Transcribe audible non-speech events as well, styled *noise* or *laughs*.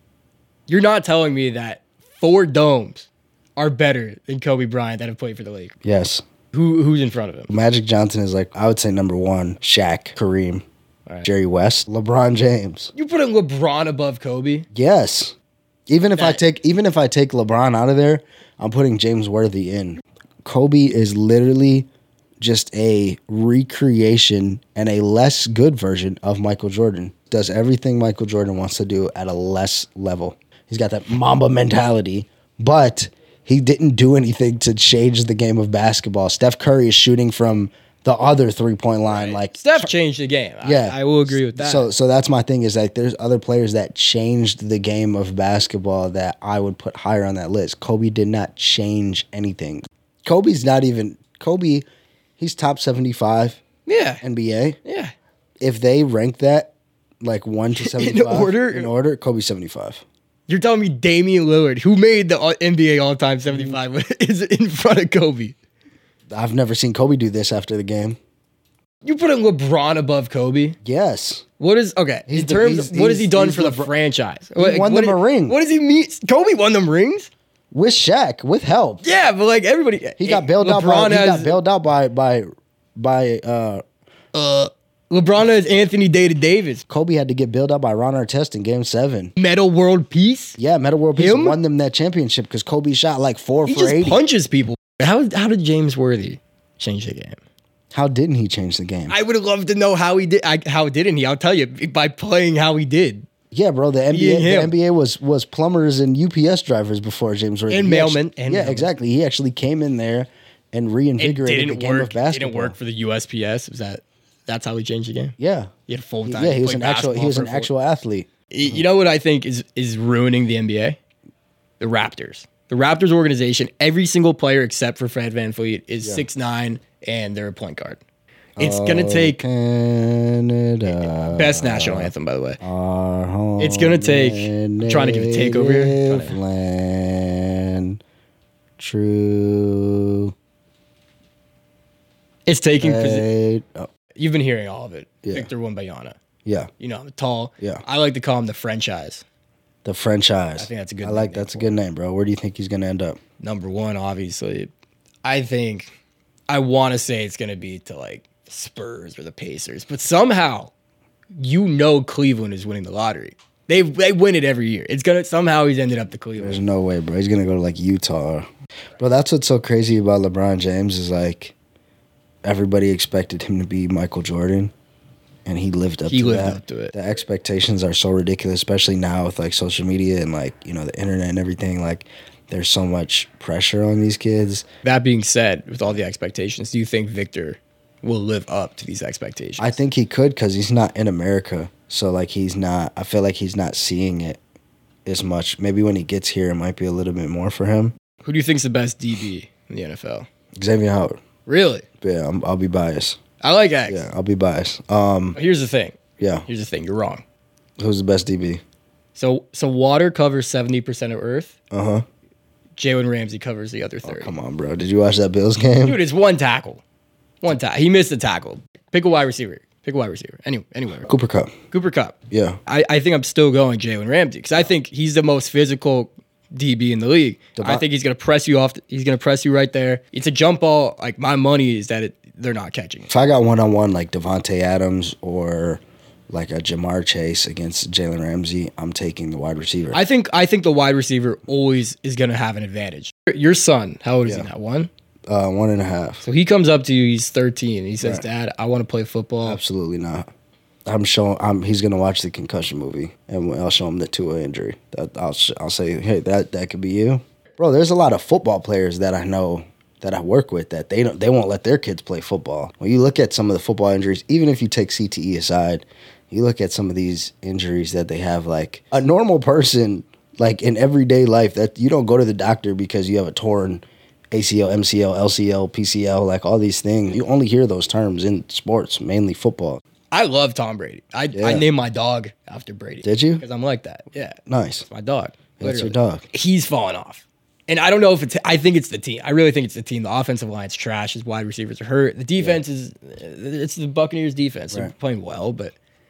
You're not telling me that four domes are better than Kobe Bryant that have played for the Lakers. Yes. Who who's in front of him? Magic Johnson is like, I would say number one, Shaq, Kareem, Jerry West, LeBron James. You putting LeBron above Kobe? Yes. Even if I That- take even if I take LeBron out of there, I'm putting James Worthy in. Kobe is literally just a recreation and a less good version of Michael Jordan. Does everything Michael Jordan wants to do at a less level. He's got that Mamba mentality, but he didn't do anything to change the game of basketball. Steph Curry is shooting from the other three-point line like Steph changed the game. I- yeah, I, will agree with that. So, so that's my thing is like there's other players that changed the game of basketball that I would put higher on that list. Kobe did not change anything. Kobe's not even Kobe. He's top seventy five yeah, NBA. yeah. If they rank that like *laughs* one to seventy five order? in order, Kobe seventy five. You're telling me Damian Lillard, who made the all- NBA all-time 75, *laughs* is in front of Kobe? I've never seen Kobe do this after the game. You putting LeBron above Kobe? Yes, What is okay? He's in the- terms, he's- of, what has he he's- done he's for the LeBron- franchise? Like, won what them did- a ring. What does he mean? Kobe won them rings. with Shaq, with help, Yeah, but like everybody, eh, he got bailed out. By, he got bailed out by by by uh, LeBron has Anthony Data Davis, Kobe had to get bailed out by Ron Artest in Game Seven. metal world peace. Yeah, Meta World Peace Him? won them that championship because Kobe shot like four He for just eighty. punches people. How how did James Worthy change the game? How didn't he change the game? I would love to know how he did. I, how didn't he? I'll tell you by playing how he did. yeah, bro. The him. NBA, the NBA was was plumbers and UPS drivers before James Worthy And He actu- mailmen, and yeah, mailmen. exactly. He actually came in there and It reinvigorated the didn't game work. of basketball. Didn't work for the USPS. Is that that's how he changed the game? Yeah, He had full time. yeah. He was an actual he was an actual. actual athlete. Y- You know what I think is is ruining the NBA? The Raptors. The Raptors organization, every single player except for Fred Van Fleet is six nine and they're a point guard. It's gonna Oh, take Canada, best national anthem, by the way. our home. It's gonna take- I'm trying to give a takeover here. native Trying to- Land, true. It's taking posi- Eight. Oh, you've been hearing all of it. Yeah. Victor Wimbayana. yeah. You know, I'm tall. Yeah. I like to call him the franchise. The franchise. I think that's a good I like nickname that's a good name, bro. Where do you think he's gonna end up? Number one, obviously. I think I wanna say it's gonna be to like Spurs or the Pacers, but somehow you know Cleveland is winning the lottery. They they win it every year. It's gonna somehow he's ended up the Cleveland. There's no way, bro. He's gonna go to like Utah. Bro, that's what's so crazy about LeBron James is like everybody expected him to be Michael Jordan, and he lived up. He to lived that. up to it. The expectations are so ridiculous, especially now with like social media and like you know the internet and everything. Like, there's so much pressure on these kids. That being said, with all the expectations, do you think Victor will live up to these expectations? I think he could because he's not in America. So like he's not. I feel like he's not seeing it as much. Maybe when he gets here, it might be a little bit more for him. Who do you think's the best DB in the NFL? Xavier Howard. Really? Yeah, I'm, I'll be biased. I like X. Yeah, I'll be biased. Um, Here's the thing. yeah. Here's the thing. You're wrong. Who's the best DB? So so water covers seventy percent of Earth. Uh huh. Jalen Ramsey covers the other thirty. Oh, Come on, bro. Did you watch that Bills game? Dude, it's one tackle. One tackle. He missed a tackle. Pick a wide receiver. Pick a wide receiver. Anyway, anywhere. Cooper Cup. Cooper Cup. Yeah. I, I think I'm still going Jalen Ramsey because I think he's the most physical DB in the league. I think he's gonna press you off. He's gonna press you right there. It's a jump ball. Like my money is that it, they're not catching it. If I got one on one like Devonte Adams or like a Jamar Chase against Jalen Ramsey, I'm taking the wide receiver. I think I think the wide receiver always is gonna have an advantage. Your son, how old is he now? One. Uh, one and a half. So he comes up to you. He's 13. He says, "Dad, I want to play football." Absolutely not. I'm showing. I'm. He's gonna watch the concussion movie, and I'll show him the Tua injury. That I'll. Sh- I'll say, hey, that that could be you, bro. There's a lot of football players that I know that I work with that they don't. They won't let their kids play football. When you look at some of the football injuries, even if you take CTE aside, you look at some of these injuries that they have. Like a normal person, like in everyday life, that you don't go to the doctor because you have a torn ACL, MCL, LCL, PCL, like all these things. You only hear those terms in sports, mainly football. I love Tom Brady. I I Yeah. named my dog after Brady. Did you? Because I'm like that. Yeah, Nice. my dog. That's your Literally. dog. He's falling off. And I don't know if it's. I think it's the team. I really think it's the team. The offensive line's trash. His wide receivers are hurt. The defense is. It's the Buccaneers' defense. They're Right. playing well, but